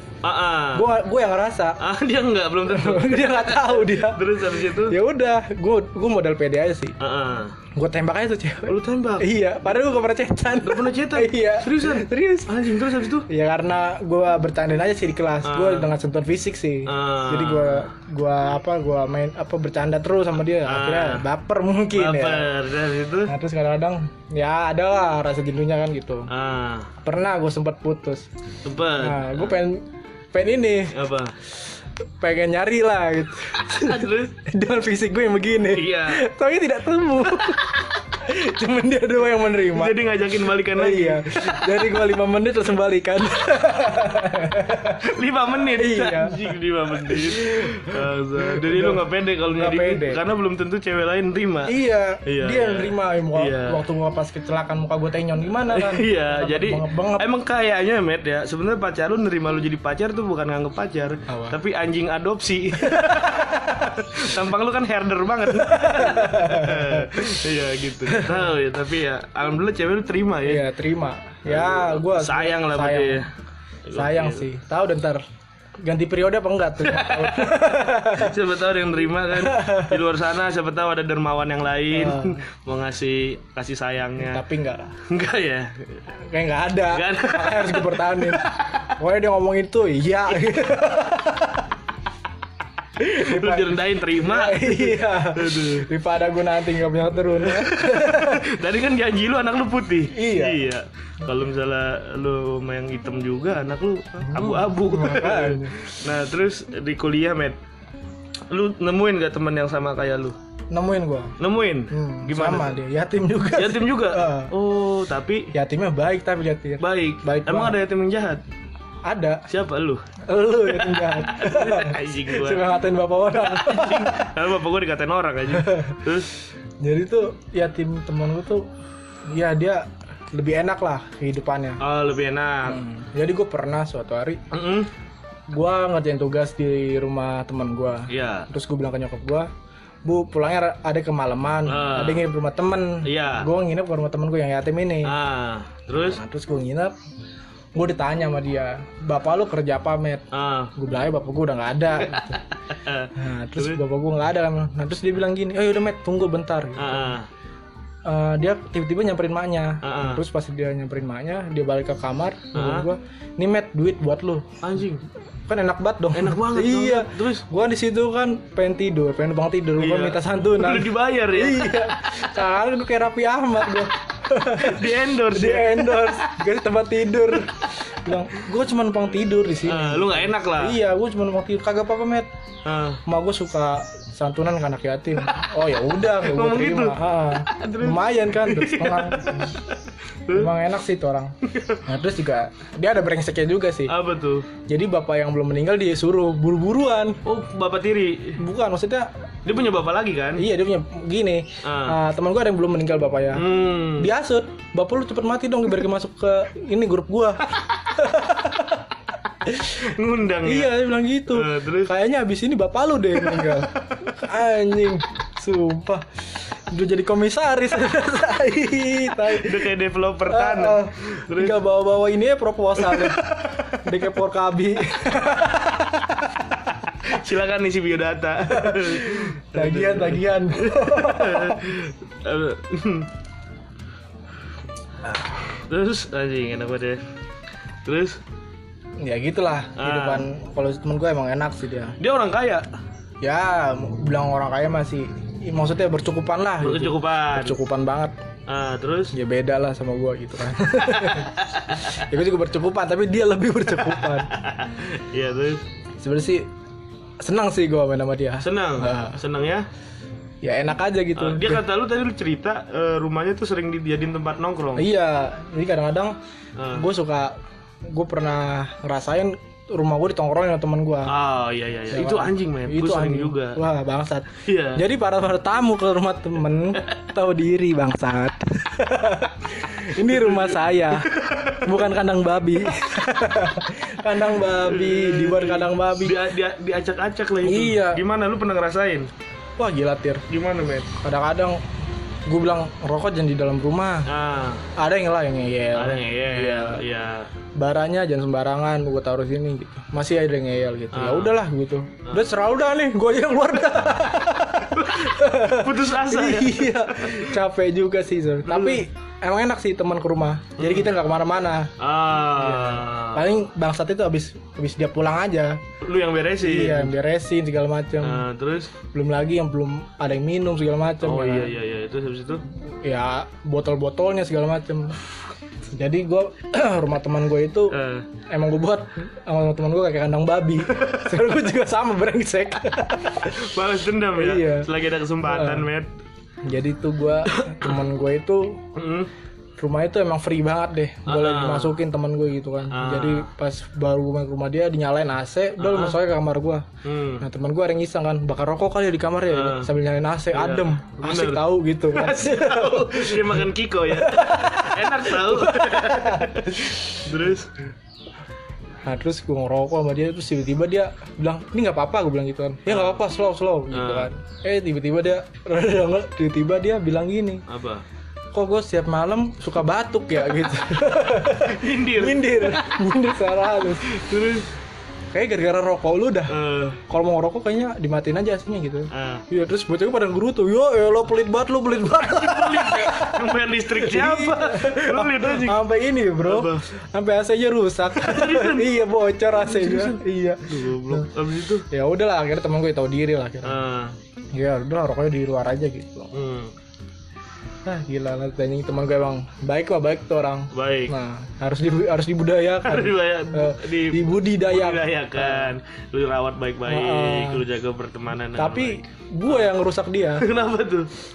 Ah, ah. gue gue yang ngerasa ah dia enggak belum tentu. dia nggak tahu dia Terus habis itu? ya udah gue gue modal pede aja sih Ah, ah. Gue tembak aja tuh cewek. Lu tembak. Iya, padahal gue gak pernah cetan. Gak pernah cetak? Iya. Seriusan? Serius. Anjing terus habis itu? Ya karena gue bercandain aja sih di kelas. Gue Ah. dengan sentuhan fisik sih. Ah. Jadi gue gua apa gua main apa bercanda terus sama dia. Ah. Akhirnya baper mungkin ya. Baper dan itu. Nah, terus kadang-kadang ya ada lah rasa jenuhnya kan gitu. Ah, Pernah gue sempat putus. sempet. Nah, gue pengen pengen ini, Apa? pengen nyari lah gitu. terus? Dengan fisik gue yang begini. Iya. Tapi tidak temu. Cuman dia doang yang menerima. Jadi ngajakin balikan Oh, lagi. iya. Dari gua 5 menit langsung balikan. lima menit Iya. anjing lima menit Astaga. jadi lu nggak pede kalau Nggak nyari pede. karena belum tentu cewek lain terima iya, Iya, dia yang iya. nerima ya, muka- Iya. waktu gua pas kecelakaan muka gua tenyon gimana kan? Iya, Kenapa jadi bengep-bengep? emang kayaknya Matt ya, sebenarnya pacar lu nerima lu jadi pacar tuh bukan nganggep pacar, Apa? tapi anjing adopsi. Tampang lu kan herder banget. Iya gitu. Tahu ya, tapi ya alhamdulillah cewek lu terima ya. Iya, terima. Ya, gua Sayang lah berarti sayang, ya. sayang sih. Tahu deh ntar ganti periode apa enggak tuh? siapa tahu ada yang nerima kan di luar sana siapa tahu ada dermawan yang lain Ah. mau ngasih kasih sayangnya Tapi enggak lah. enggak ya Kayak enggak ada. Nggak ada. Makanya harus gue pertahanin. Pokoknya dia ngomong itu, iya. lu direndahin terima iya. Daripada gue nanti nggak punya keturunan. tadi kan janji lu anak lu putih Iya. kalau misalnya lu sama yang hitam juga anak lu abu-abu makanya. nah terus di kuliah met lu nemuin gak teman yang sama kayak lu Nemuin gue. nemuin Hmm, Sama gimana dia, yatim juga. yatim juga Ah. oh tapi Yatimnya baik tapi yatim. baik Baik emang ada yatim yang jahat Ada. siapa lu Lu yatim jahat. anjing gua Suka ngatain bapak orang. Lalu bapak gue dikatain orang aja Terus Jadi tuh yatim temen gue tuh, ya dia lebih enak lah kehidupannya. oh, lebih enak Jadi gue pernah suatu hari Mm-mm. gue ngerjain tugas di rumah teman gue. Iya Terus gue bilang ke nyokap gue, Bu pulangnya ada kemalaman, Ah. ada yang nginep rumah temen. Iya. Gue nginep ke rumah temen gue yang yatim ini. Ah Terus Nah, terus gue nginep, gue ditanya sama dia, bapak lu kerja apa, Met? Ah Gue bilang, "Ya, bapak gue udah nggak ada. gitu. nah, terus bapak gue nggak ada kan. Nah, terus dia bilang gini, ayo udah Met, tunggu bentar. Ah ah. Eh, dia tiba-tiba nyamperin maknya. Ah, ah. Terus pas dia nyamperin maknya, dia balik ke kamar, Ah. gue, nih Met, duit buat lu. Anjing Kan enak banget dong. Enak banget dong. iya. Terus Gua di situ kan pengen tidur, pengen bangun tidur, gua Iya. minta santunan. Udah dibayar ya iya. Sekarang gue kayak Raffi Ahmad gue Di endorse ya? di endorse, gue tempat tidur. Bilang, gue cuma numpang tidur di sini. Ah, Lu gak enak lah Iya, gue cuma numpang tidur. Kagak apa-apa, Met. Ah. Emak gue suka santunan ke anak yatim. Oh ya udah, gue Ngomong terima. gitu? Ah, lumayan kan, terus emang, emang enak sih itu orang. Nah terus juga dia ada brengseknya juga sih. Apa tuh Jadi bapak yang belum meninggal dia suruh buru-buruan. Oh bapak tiri Bukan maksudnya Dia punya bapak lagi kan Iya dia punya gini. Ah. Ah, teman gue ada yang belum meninggal bapak ya. Hmm Dia asut, bapak lu cepet mati dong biar dia masuk ke ini grup gua. Hmm. Ngundang ya iya dia bilang gitu. Eh, terus? Kayaknya abis ini bapak lu deh yang meninggal. Anjing, sumpah. Udah jadi komisaris. Tai, tai. Udah kayak developer Ah, ah. tanah Terus Tinggal bawa-bawa ini ya proposal DK Porkabi silakan isi biodata Tagihan, tagihan Eh, Terus anjing enak banget ya. Terus Ya gitulah Ah. Kehidupan Kalau temen gue emang enak sih dia dia orang kaya, ya mau bilang orang kaya masih i- maksudnya bercukupan lah gitu. berkecukupan. bercukupan banget Ah, terus ya beda lah sama gua gitu kan ya gue juga bercukupan tapi dia lebih bercukupan Iya, terus sebenarnya sih senang sih gua main sama dia senang. Ah. Senang ya. ya enak aja Ah, gitu dia kata lu tadi lu cerita eh, rumahnya tuh sering dijadiin tempat nongkrong. iya jadi kadang-kadang Ah. gue suka gue pernah ngerasain rumah gue ditongkrongin sama teman gua Ah, iya iya iya. Itu anjing, men. Itu itu sering anjing. juga. wah bangsat Iya. Jadi para para tamu ke rumah temen tahu diri bangsat. Ini rumah saya, bukan kandang babi. kandang babi, di luar kandang babi. Dia dia diacak-acak lah itu. Iya. Gimana lu pernah ngerasain? Wah gila tir. Gimana, men? Kadang-kadang gue bilang rokok jangan di dalam rumah. Ah, Ada yang lah yang ngeyel. ada yang iya iya. iya. Baranya jangan sembarangan, gue taruh Ah. sini gitu. Masih ada yang ngeyel gitu. Ya udahlah gitu. Udah serah udah nih, gue yang keluar dah. putus asa ya iya capek juga sih Zul. tapi emang enak sih teman ke rumah jadi Hmm. kita nggak kemana-mana ah paling bangsat itu habis habis dia pulang aja lu yang beresin iya beresin segala macam Ah, terus belum lagi yang belum ada yang minum segala macam oh ya. iya iya iya terus habis itu ya botol-botolnya segala macam jadi gua rumah teman gue itu eh, emang gue buat sama teman gue kayak kandang babi sekarang gue juga sama brengsek balas dendam ya Iya. selagi ada kesempatan Ah. met jadi tuh gue teman gue itu Mm. rumahnya itu emang free banget deh boleh Ah. dimasukin teman gue gitu kan Ah. jadi pas baru main ke rumah dia dinyalain AC udah lu masuk aja ke kamar gue Hmm. nah teman gue ada yang iseng kan bakar rokok kali ya di kamar ya Ah. sambil nyalain AC adem asik bener. tahu gitu kan Tahu, dia makan Kiko ya. Enak tahu. Terus Nah terus gue ngerokok sama dia terus tiba-tiba dia bilang ini nggak apa-apa gue bilang gitu kan ya nggak apa-apa slow slow gitu Ah. kan eh tiba-tiba dia tiba-tiba dia bilang gini apa? kok gue setiap malam suka batuk ya gitu Indir. mindir mindir secara halus Terus kayak gara-gara rokok lu dah eh kalau mau ngerokok kayaknya dimatiin aja aslinya gitu ah. Iya terus bocah pada guru tuh yo ya lo pelit banget lo pelit banget yang bayar listrik Iya. siapa? Lu lihat aja. sampai ini bro Apa? sampai AC nya rusak iya bocor AC nya iya Aduh, goblok. Abis itu ya udahlah akhirnya temen gue tahu diri lah akhirnya ah. ya udah rokoknya di luar aja gitu Hmm. nah gila nanti anjing teman gue emang baik mah baik tuh orang Baik. nah harus di, harus dibudayakan Harus dibayar Eh, di dibudidayakan dibudayakan. Iya, kan. Lu rawat baik-baik, Ah. lu jaga pertemanan. dengan tapi gue yang ngerusak dia baik. kenapa tuh?